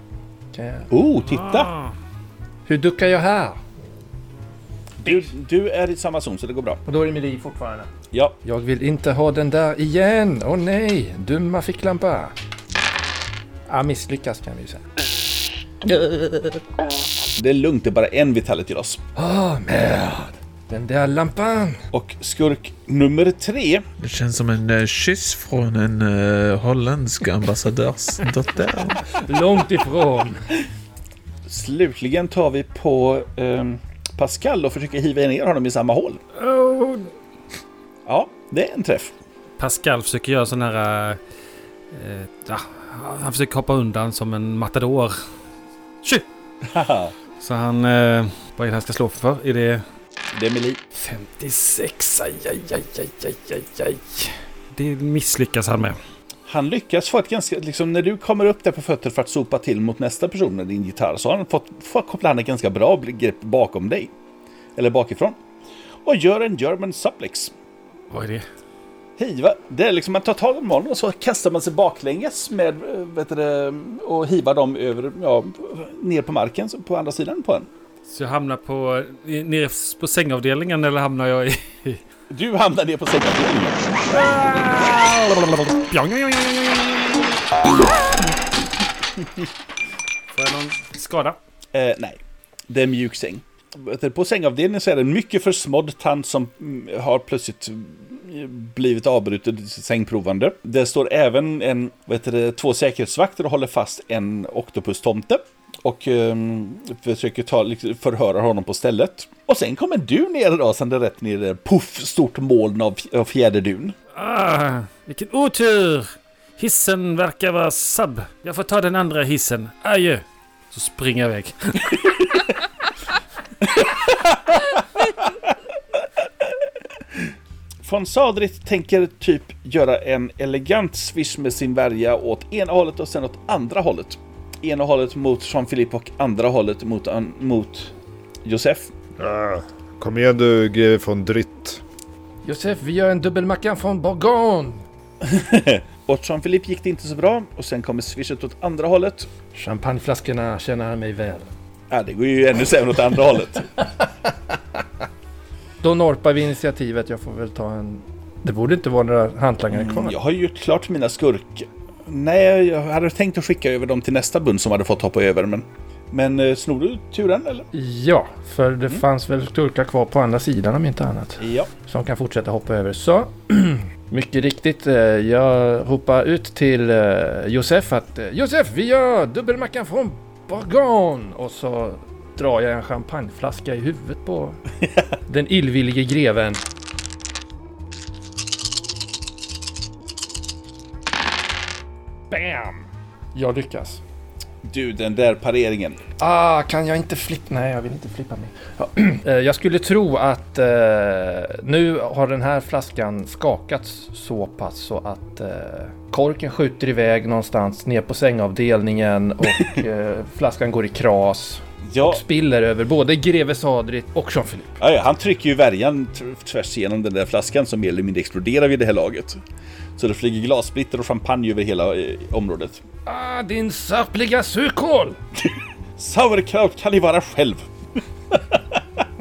Kan jag... Oh, titta! Hur duckar jag här? Du, du är i samma zon, så det går bra. Och då är det Meli fortfarande. Ja, Jag vill inte ha den där igen! Åh nej! Dumma ficklampa! Ah, misslyckas kan vi ju säga. det är lugnt, det är bara en vitality loss. Ah, merde! Den där lampan! Och skurk nummer tre Det känns som en eh, kyss från en eh, holländsk ambassadörsdotter. Långt ifrån. Slutligen tar vi på ehm, Pascal och försöker hiva ner honom i samma hål. Oh, Ja, det är en träff. Pascal försöker göra sån här... Eh, ja, han försöker hoppa undan som en matador. Tju! Haha, Så han... Eh, vad är det han ska slå för? Är det... det är Meli. 56, aj, aj, aj, aj, aj, aj, aj. Det misslyckas han med. Han lyckas få ett ganska, liksom när du kommer upp där på fötter för att sopa till mot nästa person med din gitarr så har han fått, fått koppla han ett ganska bra grepp bakom dig. Eller bakifrån. Och gör en German suplex. Vad är det? Hiva, det är liksom man tar tag i molnen och så kastar man sig baklänges med, eh, vet du, det, och hivar dem över, ja, ner på marken så på andra sidan på en. Så jag hamnar på... i- Nere på sängavdelningen eller hamnar jag i... Du hamnar ner på sängavdelningen. Pjong, pjong, pjong, pjong, pjong. Får jag någon skada? Eh, nej, det är en mjuk säng. Vet du, På sängavdelningen så är det en mycket försmådd tant som mm, har plötsligt mm, blivit avbruten i sitt sängprovande. Det står även en, vet du, det, två säkerhetsvakter och håller fast en Octopus-tomte. Och um, försöker ta, liksom, förhöra honom på stället. Och sen kommer du ner rasande rätt ner i det puff, stort moln av, av fjäderdun. Ah, vilken otur! Hissen verkar vara sub. Jag får ta den andra hissen. Adjö! Så springer jag iväg. Von Sadrit tänker typ göra en elegant swish med sin värja åt ena hållet och sen åt andra hållet. Ena hållet mot Jean-Philippe och andra hållet mot, an, mot Josef. Ah, kom igen du, grev från Dritt. Josef, vi gör en dubbelmacka från Bourgogne! Åt Jean-Philippe gick det inte så bra och sen kommer swishet åt andra hållet. Champagneflaskorna känner han mig väl. Ja, det går ju ännu sämre åt andra hållet. Då norpar vi initiativet. Jag får väl ta en... Det borde inte vara några hantlangare kvar. Jag har ju gjort klart mina skurk... Nej, jag hade tänkt att skicka över dem till nästa bund som hade fått hoppa över, men... Men eh, snor du turen eller? Ja, för det fanns väl skurkar kvar på andra sidan om inte annat. Ja. Som kan fortsätta hoppa över. Så, mycket riktigt. eh, Jag ropar ut till eh, Josef att eh, Josef, vi gör dubbelmackan från Bourgogne! Och så drar jag en champagneflaska i huvudet på den illvillige greven. Bam! Jag lyckas. Du, den där pareringen. Ah, kan jag inte flippa? Nej, jag vill inte flippa mer. Ja. Eh, jag skulle tro att eh, nu har den här flaskan skakats så pass så att eh, korken skjuter iväg någonstans ner på sängavdelningen och eh, flaskan går i kras. Ja, Spiller över både greve Sadrit och Jean-Philippe. Ja, ja, han trycker ju värjan tr- tvärs igenom den där flaskan som mer eller mindre exploderar vid det här laget. Så det flyger glassplitter och champagne över hela eh, området. Ah, din sapliga surkål! Sauerkraut kan ni vara själv!